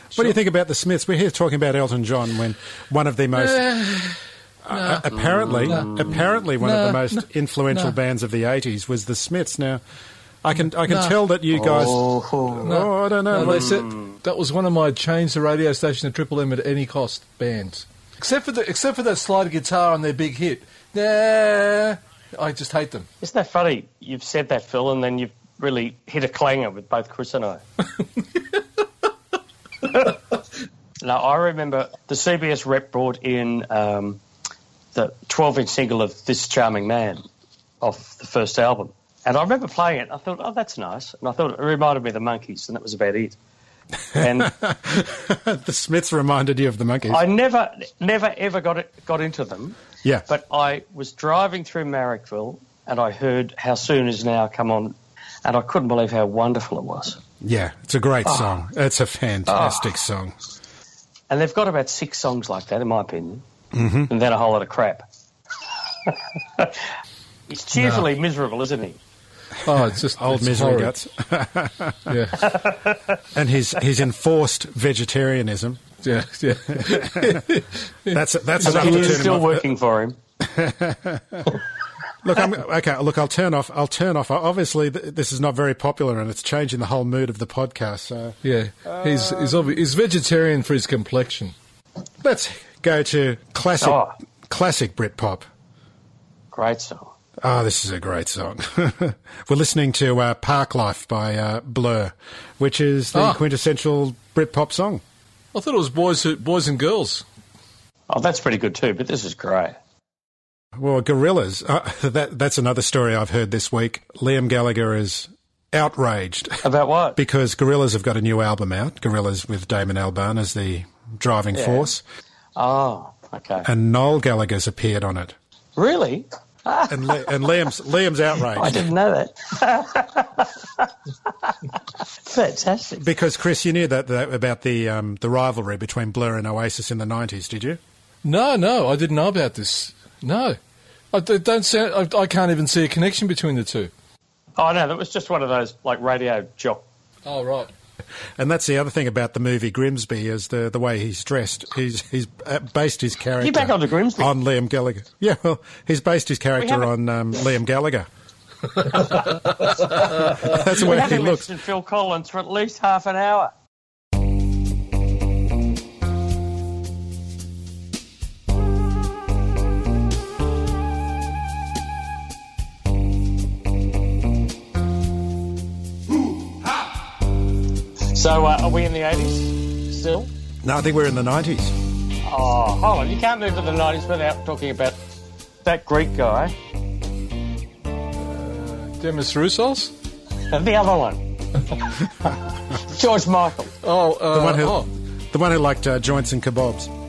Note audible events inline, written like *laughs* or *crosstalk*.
What do you think about the Smiths? We're here talking about Elton John when one of the most uh, apparently apparently one of the No. most influential No. bands of the '80s was the Smiths. Now, I can I can No. tell that you guys. Oh, I don't know. No, they said that was one of my change the radio station to Triple M at any cost bands. Except for the except for that slide guitar on their big hit. Nah, I just hate them. Isn't that funny? You've said that, Phil, and then you've really hit a clanger with both Chris and I. *laughs* now, I remember the CBS rep brought in um, the 12 inch single of This Charming Man off the first album. And I remember playing it. I thought, oh, that's nice. And I thought it reminded me of the Monkees, and that was about it. And *laughs* the Smiths reminded you of the Monkees. I never, never, ever got it, got into them. Yeah, But I was driving through Marrickville and I heard How Soon Is Now come on, and I couldn't believe how wonderful it was. yeah, it's a great Ah. song. It's a fantastic song. And they've got about six songs like that, in my opinion, mm-hmm. and then a whole lot of crap. *laughs* He's cheerfully miserable, isn't he? Oh, it's just Old it's misery horrid. guts, *laughs* Yeah, *laughs* and his his enforced vegetarianism. yeah, yeah. *laughs* That's that's So enough he to is turn him still off. working for him. Look, I'm, okay. Look, I'll turn off. I'll turn off. Obviously, th- this is not very popular, and it's changing the whole mood of the podcast. So yeah. He's he's, obvi- he's vegetarian for his complexion. let's go to classic Oh. classic Britpop. Great song. Oh, this is a great song. *laughs* We're listening to uh, Park Life by uh, Blur, which is the Ah. quintessential Britpop song. I thought it was boys who, boys and girls. Oh, that's pretty good too, but this is great. Well, Gorillaz. Uh, *laughs* that that's another story I've heard this week. Liam Gallagher is outraged About what? because Gorillaz have got a new album out. Gorillaz with Damon Albarn as the driving force, Oh, okay. and Noel Gallagher's appeared on it. Really? And, Li- and Liam's Liam's I didn't know that. *laughs* Fantastic. because Chris, you knew that, that about the um, the rivalry between Blur and Oasis in the nineties, did you? No, no, I didn't know about this. No, I d- don't sound. I, I can't even see a connection between the two. Oh no, that was just one of those like radio jock. Oh right. And that's the other thing about the movie Grimsby is the the way he's dressed. He's he's uh, based his character. You back onto Grimsby? on Liam Gallagher. Yeah, well, he's based his character on um, Liam Gallagher. *laughs* that's the way he looks. Phil Collins for at least half an hour. So, uh, are we in the 80s still? No, I think we're in the nineties. Oh, hold on. You can't move to the 90s without talking about that Greek guy Demis Roussos. and *laughs* the other one. *laughs* George Michael. Oh, uh, The one who, oh. the one who liked uh, joints and kebabs.